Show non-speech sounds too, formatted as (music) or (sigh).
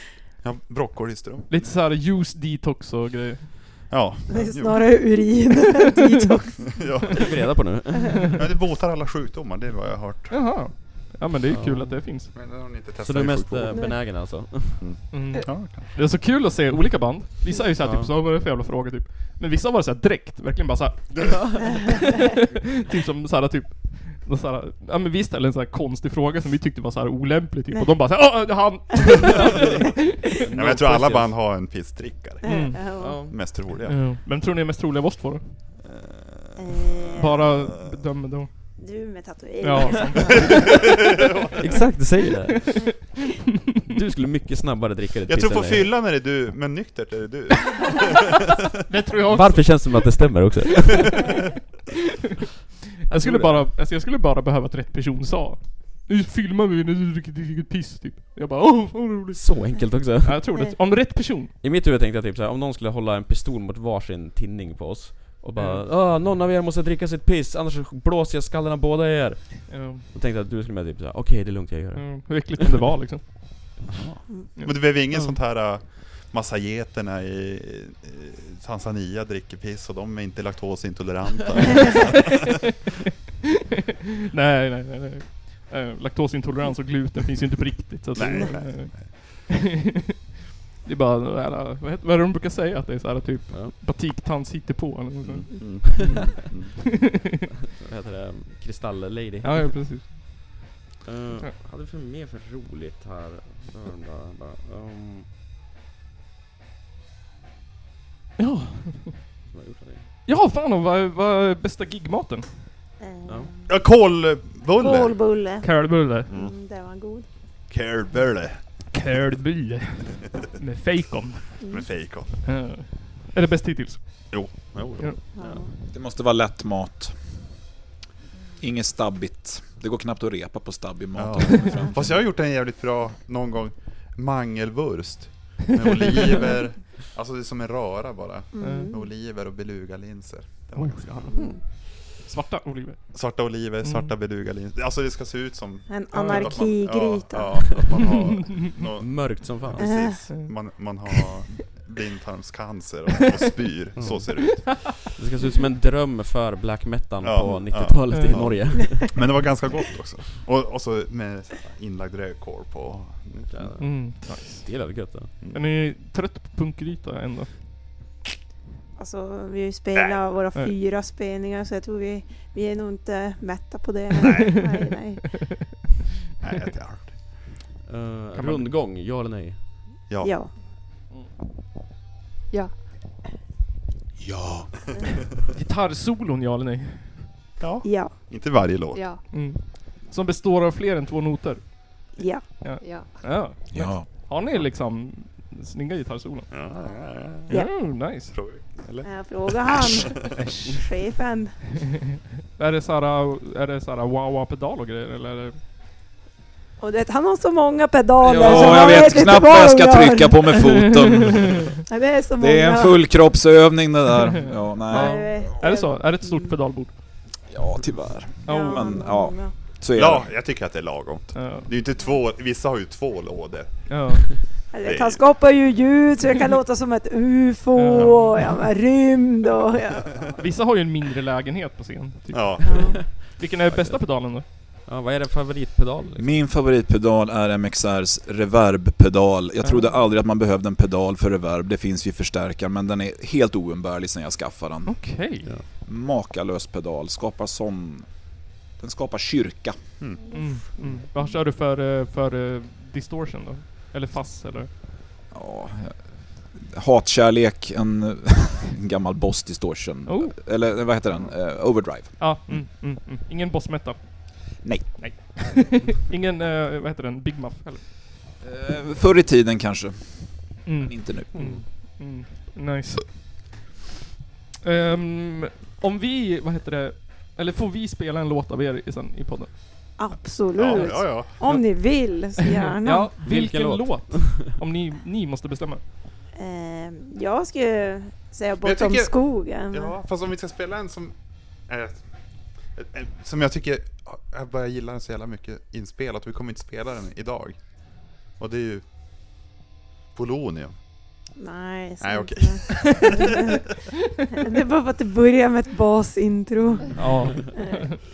Jag har broccolistrump. Lite såhär juice detox och grejer. Ja. Det är jo. snarare urin. (laughs) (laughs) detox. ja. Det får vi reda på nu. Men det botar alla sjukdomar, det är vad jag har hört. Jaha. Ja men det är ju Ja. kul att det finns. Men det har ni inte testat Så du är i mest sjukvården. eh, benägen alltså? Mm. Ja, kanske. Det är så kul att se olika band. Vissa är ju såhär Ja. typ så, vad är det för jävla fråga typ? Men vissa var det såhär direkt, verkligen bara såhär... typ som såhär typ... någon Såhär, ja men vi ställde en sån här konstig fråga som vi tyckte var såhär olämplig typ, och de bara såhär "Ah, han! ja, men jag tror alla band har en pissdrickare. Mm. Ja. Mest troliga. Ja. Vem tror ni är mest trolig av oss två då? Eh, Bara bedöm då. Du med tatuering. Ja. (laughs) Exakt, du säger det! Du skulle mycket snabbare dricka ditt Jag piss tror på än mig. fyllan är det du, men nyktert är det du. Det tror jag också. Varför känns det som att det stämmer också? (laughs) Jag skulle tror bara, alltså jag skulle bara behöva att rätt person sa Nu filmar vi när du dricker dricker piss typ. Jag bara åh vad roligt. Så enkelt också. Ja, jag tror det. Om rätt person. I mitt huvud tänkte jag typ såhär, om någon skulle hålla en pistol mot varsin tinning på oss och bara Mm. ah, någon av er måste dricka sitt piss, annars blåser jag skallen av båda er. Ja, Då tänkte jag att du skulle med typ Mm. såhär, okej det är lugnt jag gör det. ja, hur äckligt kan det vara liksom? Men det blev ingen sånt här... äh, massa geterna i eh, Tanzania dricker piss och de är inte laktosintoleranta. (laughs) nej, nej, nej. nej. Eh, laktosintolerans och gluten finns ju inte på riktigt. Så att Nej, det, nej, (laughs) det är bara, det här, vad, heter, vad är det de brukar säga? Att det är såhär typ Ja. batiktans hittepå eller något sånt. Mm. Vad heter det? Kristall-lady. (laughs) Ja, ja, precis. Eh, hade vi för mer för roligt här? Bla, bla, bla. Um, Ja, vad har jag gjort av det? ja fan vad, vad är bästa gigmaten? Ja. Ja, kolbulle! Kolbulle. Kölbulle. Mm, det var en god. Kolbulle Kölbulle. Med fejkon. Mm. med fejkon. Eh, Är det bäst hittills? Jo, Ja. jo. Ja. Det måste vara lätt mat. Inget stabbigt. Det går knappt att repa på stabbig mat. Ja. Fast jag har gjort en jävligt bra någon gång. Mangelvurst. (laughs) Med oliver. Alltså det är som en röra bara. Mm. Med oliver och belugalinser. Det var Oj. ganska gott. Svarta oliver. Svarta oliver, svarta belugalinser. Alltså det ska se ut som... En att man- anarkigryta. Ja, ja, att man har... nå- Mörkt som fan. Precis. Man, man har blindtarmscancer och, och spyr. Så ser det ut. Det ska se ut som en dröm för black metal Ja, på ja. 90-talet i Ja. Norge. Men det var ganska gott också. Och, och så med inlagd rödkorv på. Mm. Det lät gött det. Är ni trött på punkgryta ändå? Alltså, vi har ju spelat våra Nej. fyra spelningar så jag tror vi, vi är nog inte mätta på det. Nej, nej. nej. Nej, det är hard. Eh, Kan man- rundgång, ja eller nej? Ja. Ja. Ja. Ja. Gitarrsolon, ja eller nej? ja. Ja. Inte varje låt. Ja. Mm. Som består av fler än två noter. Ja. Ja. Ja. Ja. Har ni liksom snygga gitarrsolon? Ja. Mm, nice. Tror vi. Jag frågar Eh, han. Chefen. Är det såhär, är det såhär wah-wah-pedal och grejer eller? Är det... Och det, han har så många pedaler så Ja, jag man vet inte knappt vad jag ska de gör. trycka på (laughs) med foten. Nej, det är så många. Det är en fullkroppsövning det där. Ja, Ja, nej. jag vet. Är det så? Är det ett stort pedalbord? Ja, tyvärr. Ja, Oh. men, han ja. har många. Så är Ja, det. jag tycker att det är lagomt. Ja. Det är ju inte två, vissa har ju två lådor. Ja. Jag vet, Han skapar ju ljud så jag (laughs) kan låta som ett UFO och ja, men rymd och... Ja. Vissa har ju en mindre lägenhet på scen. Typ. Ja. Vilken är bästa pedalen då? Ja, vad är din favoritpedal? Liksom? Min favoritpedal är MXRs reverbpedal. Jag trodde Ja. aldrig att man behövde en pedal för reverb. Det finns ju förstärkare men den är helt oumbärlig sen jag skaffade Mm. den. Okej. Ja. Makalös pedal, skapar sån... Den skapar kyrka. Mm. Mm. Vad kör du för, eh, för eh, distortion då? Eller fuzz eller? Ja, hatkärlek, en, (laughs) en gammal Boss Distortion. Oh. Eller vad heter den? Eh, Overdrive. Ja. Mm, mm, mm. Ingen boss metal? Nej. Nej. (laughs) Ingen, eh, vad heter den, Big Muff eller? Eh, förr i tiden kanske, men Mm. inte nu. Mm. Mm. Nice. Ehm, om vi, vad heter det, eller får vi spela en låt av er i- sen i podden? Ja, Absolut. ja, ja. Om ni vill (laughs) så (laughs) gärna. Ja, vilken, Vilken låt? låt? Om ni, ni måste bestämma. (laughs) Ehm, jag skulle säga Men jag Bortom tycker- skogen. Ja, fast om vi ska spela en som... eh, en- som jag tycker... Jag börjar gilla den så jävla mycket inspelat. Vi kommer inte spela den idag. Och det är ju... Polonium. Nej, Nej, sant. (laughs) Det är bara för att det börjar med ett basintro. (laughs) Ja.